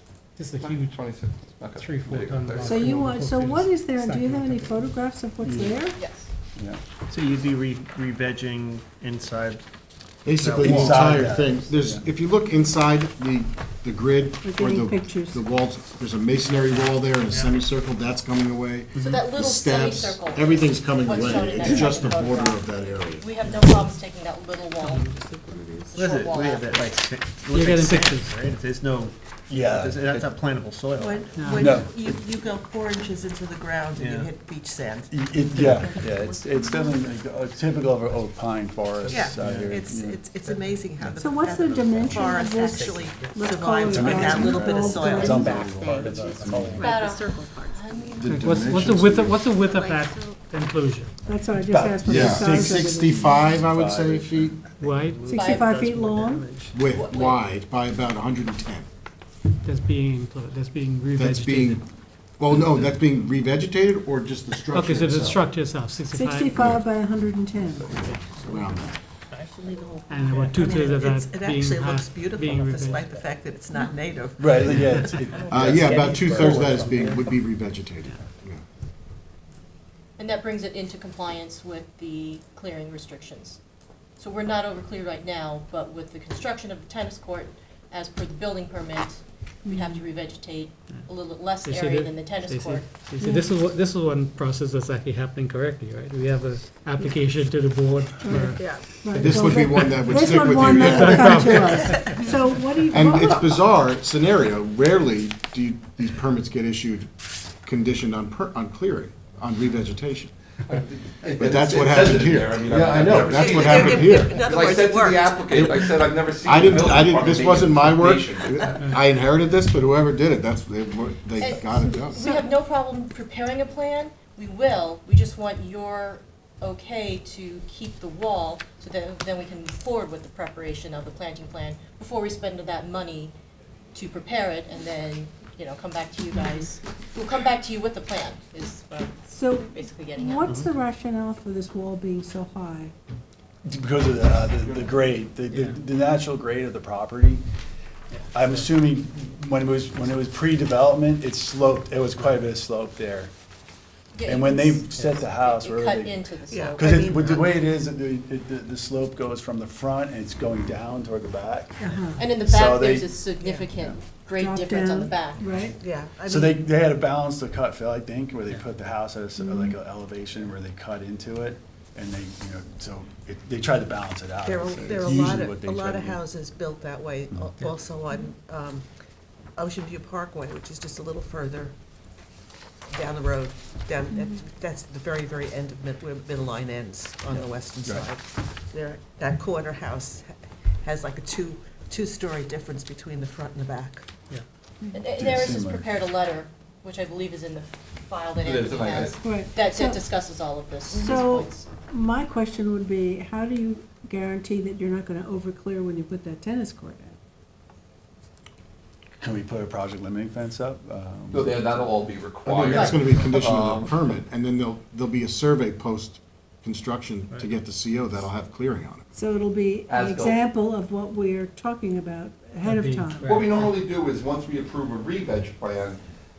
just a huge Twenty-six, okay. three, four There you go. ton There- block. So you want, so what is there, and do you have any Stacking. photographs of what's Mm. there? Yes. Yeah. So you'd be re, re-vegging inside, Basically, the Inside entire that, thing, there's, yeah. if you look inside the, the grid We're or getting the, pictures. the walls, there's a masonry wall there and a semicircle, that's coming away. So that Mhm. The little steps, semicircle. everything's coming What's away. shown in that It's just the second border photograph. of that area. We have no problems taking that little what wall. is Short it, wall what out. is it, like, sa- it You're looks like getting sand, pictures. right? If there's no, Yeah. there's- that's not plantable soil. When, No. when you, you go four inches into the ground and you Yeah. hit beach sand. It- it- yeah, yeah, it's, it's definitely uh, typical of oak pine Yeah, forests out here. it's, Yeah. it's, it's amazing how the. So what's the how dimension of Forest this? actually Let's call survives it with that little bit of It's soil. It's unbelievable. It's- it's amazing. About a What's, what's the width, of- what's the width of that enclosure? That's what I just About- asked. what the Yeah, size of it is. sixty-five, I would say, feet Wide, Sixty-five feet long? width, wide, by about hundred and ten. that's being enclosed, that's being That's being, revegetated. well, no, that's being revegetated or just the structure Okay, so the itself? structure itself, sixty-five, Sixty-five by hundred and ten. Around that. and about I two mean, thirds of it's- that It being, actually uh, looks beautiful being despite the revegetated. fact that it's not native. Right, yeah. it's- it- Uh, it's yeah, getting about two-thirds of lower that is being, somewhere. would be revegetated, yeah. And that brings it into compliance with the clearing restrictions. So we're not over clear right now, but with the construction of the tennis court, as per the building permit, we'd have to revegetate a little less They said area it- than the they tennis said- court. they said this is what, this is one process that's actually happening correctly, right? We have an application to the board for Yeah. Right, This well, would be that- one that would This stick one, with one you. that yeah. will come to us. So what do you, And it's what would- bizarre scenario, rarely do you- these permits get issued conditioned on, per- on clearing, on revegetation. But that's what It says happened it in here. there, I mean, Yeah, I've I know, never that's seen what it. happened In here. other Like I words, said it to the worked. applicant, I said, I've never seen. I the didn't, building I didn't, department this make wasn't my work, information. I inherited this, but whoever did it, that's, they, were- they And got it done. We have no problem preparing a plan, we will, we just want your okay to keep the wall, so that then we can move forward with the preparation of the planting plan, before we spend that money to prepare it, and then, you know, come back to you guys. We'll come back to you with the plan, is what I'm so basically getting at. what's the rationale for this wall being so high? Because of the, uh, the the grade, the, the Yeah. the natural grade of the property. I'm assuming when it was, when it was pre-development, it sloped, it was quite a bit of slope there. Yeah, And you when can they s- set the house, it where Cut they. into the Yeah. slope. Because I mean, it, with the um, way it is, it- it- the, the slope goes from the front and it's going down toward the back. Uh-huh. And in the So back, there's they- a significant, great Drop difference on the back. down, Right? Yeah. I So they, mean, they had to balance the cut, Phil, I think, where they put the house at a s- Mm-hmm. like an elevation where they cut into it. And they, you know, so it, they tried to balance it out. There are, so there are a it's lot usually what of, they a try lot to of do. Mm-hmm. houses built that way, al- also on um, Ocean View Parkway, which is just a little further down the road, down, Mm-hmm. that- that's the very, very end of mid, where Midline ends on the western Right. side. There, that corner house has like a two, two-story difference between the front and the back. Eris has similar. prepared a letter, which I believe is in the file that It is, Andy I has, Right. that So- that discusses all of this, these So- points. My question would be, how do you guarantee that you're not gonna overclear when you put that tennis court in? Can we put a project limiting fence up? Um, No, that- that'll all be I think required. that's gonna be conditioned on Um, the permit, and then there'll, there'll be a survey post-construction to get the CO that'll have clearing on it. So it'll be an As-built. example of what we're talking about ahead of Being time. What we normally do is, once we approve a re-veg plan,